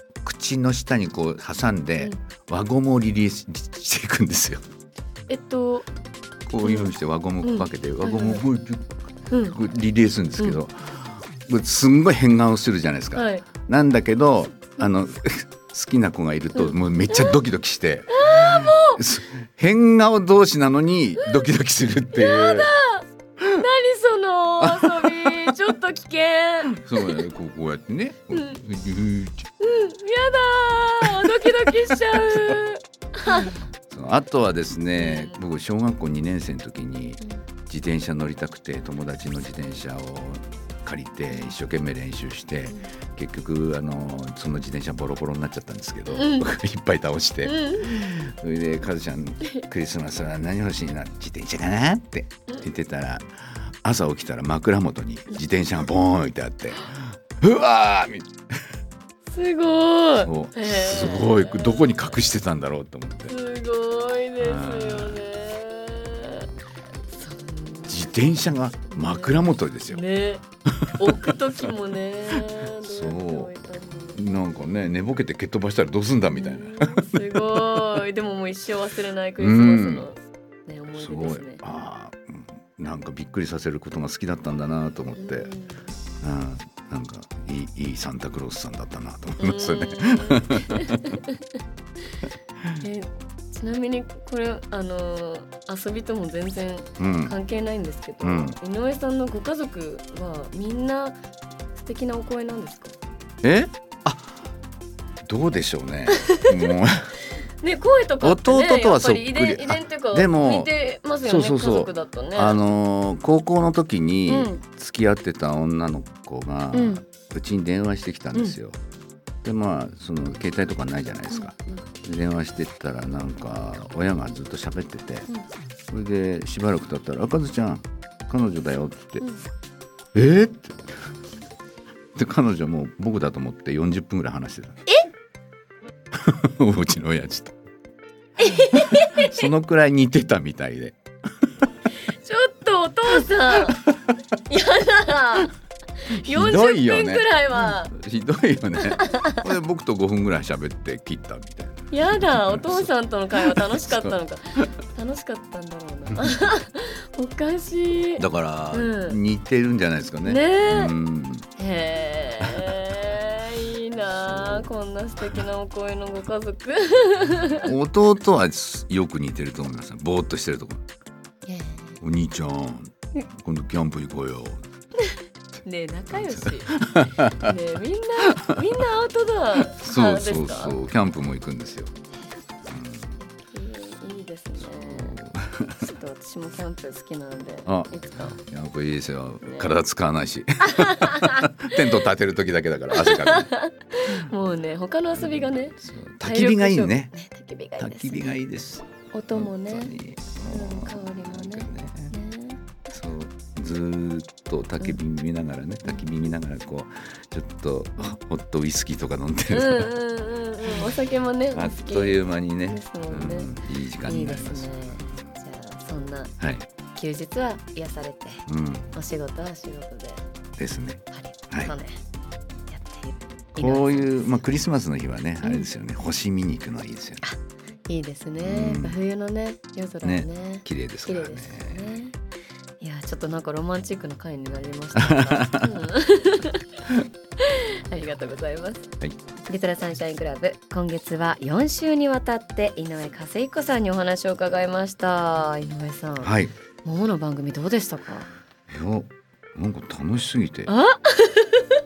口の下にこう挟んで、うん輪ゴムをリリースしていくん ですよ。えっと、こういうふうにして輪ゴムかけて、輪ゴムをこういううん、こうリリースするんですけど、これすんごい変顔するじゃないですか。はいなんだけどあの 好きな子がいるともうめっちゃドキドキ して。す変顔同士なのにドキドキするっていう何その遊 びちょっと危険うんやそうねこうこうやってね、こううんふーってだードキドキしちゃうそのあとはですね、僕小学校2年生の時に自転車乗りたくて友達の自転車を借りて一生懸命練習して結局あのその自転車ボロボロになっちゃったんですけど、ん いっぱい倒して、うんそれでカズちゃんクリスマスは何欲しいな自転車かなって言ってたら朝起きたら枕元に自転車がボーン置いてあってうわーみすごいもうへーすごいどこに隠してたんだろうと思ってすごいですよね自転車が枕元ですそよう。ね置く時もねどやって置いたんだろなんかね寝ぼけて蹴っ飛ばしたらどうすんだみたいな。うんすごいでももう一生忘れないクリスマスの、ね、思いす出ごでいすね。ああうんなんかびっくりさせることが好きだったんだなと思って、うん、なんかいいいいサンタクロースさんだったなと思ういんますよね。 えちなみにこれあのー遊びとも全然うん、関係ないんですけど、うん井上さんのご家族はみんな素敵なお声なんですかえあどうでしょう ね。もうね声とかって、ね、弟とはそっくりやぱ遺伝遺伝っていうかあでも似てますよねそうそうそう家族だとねあのー高校の時にうん付き合ってた女の子がうんうちに電話してきたんですよ。でまあその携帯とかないじゃないですか。で電話してったらなんか親がずっと喋ってて、それでしばらく経ったら「あかずちゃん彼女だよ」って言って「えっ?」ってで彼女も僕だと思って40分ぐらい話してたえ うちの親父とそのくらい似てたみたいでちょっとお父さん やだひどいよ40分ねくらいは、ひどいよねこれで僕と5分ぐらい喋って切ったみたいなやだお父さんとの会話楽しかったのか楽しかったんだろうな おかしいだから、うん似てるんじゃないですかねねえうんへえいいなあこんな素敵なお声のご 家族弟はよく似てると思いますぼーっとしてるとこお兄ちゃん今度キャンプ行こうよねえ 仲良しねえみんなみんなアウトドアそ派うですかそうそうキャンプも行くんですよいいいいですねちょっと私もキャンプ好きなんであいつかキャンプいいですよね体使わないし テント立てる時だけだから汗かくもうね他の遊びがねそう焚き火がいいね焚き火がいい焚できす火ねがいいです音もね本当にうん香りもねなんかねねそうずーっと焚き火見ながらね焚き火見ながらこうちょっとホットウイスキーとか飲んでうんるうんうんうんお酒もねあっ好きという間にねですもんねうんいい時間いにいなでりすまねすじゃあそんなはい、休日は癒されてうん、お仕事は仕事でですねははいいそうねやっているこうういう、まあ、クリスマスの日はね、うんあれですよね、星見に行くのはいいですよね。いいですねうんやっぱ冬のね夜空はね綺麗です綺か麗らですよね。ねいやちょっとなんかロマンチックな回になり ました、うんありがとうございます、はい、リトラサンシャインクラブ今月は4週にわたって井上和彦さんにお話を伺いました井上さん、はい、桃の番組どうでしたかいや、なんか楽しすぎて、あ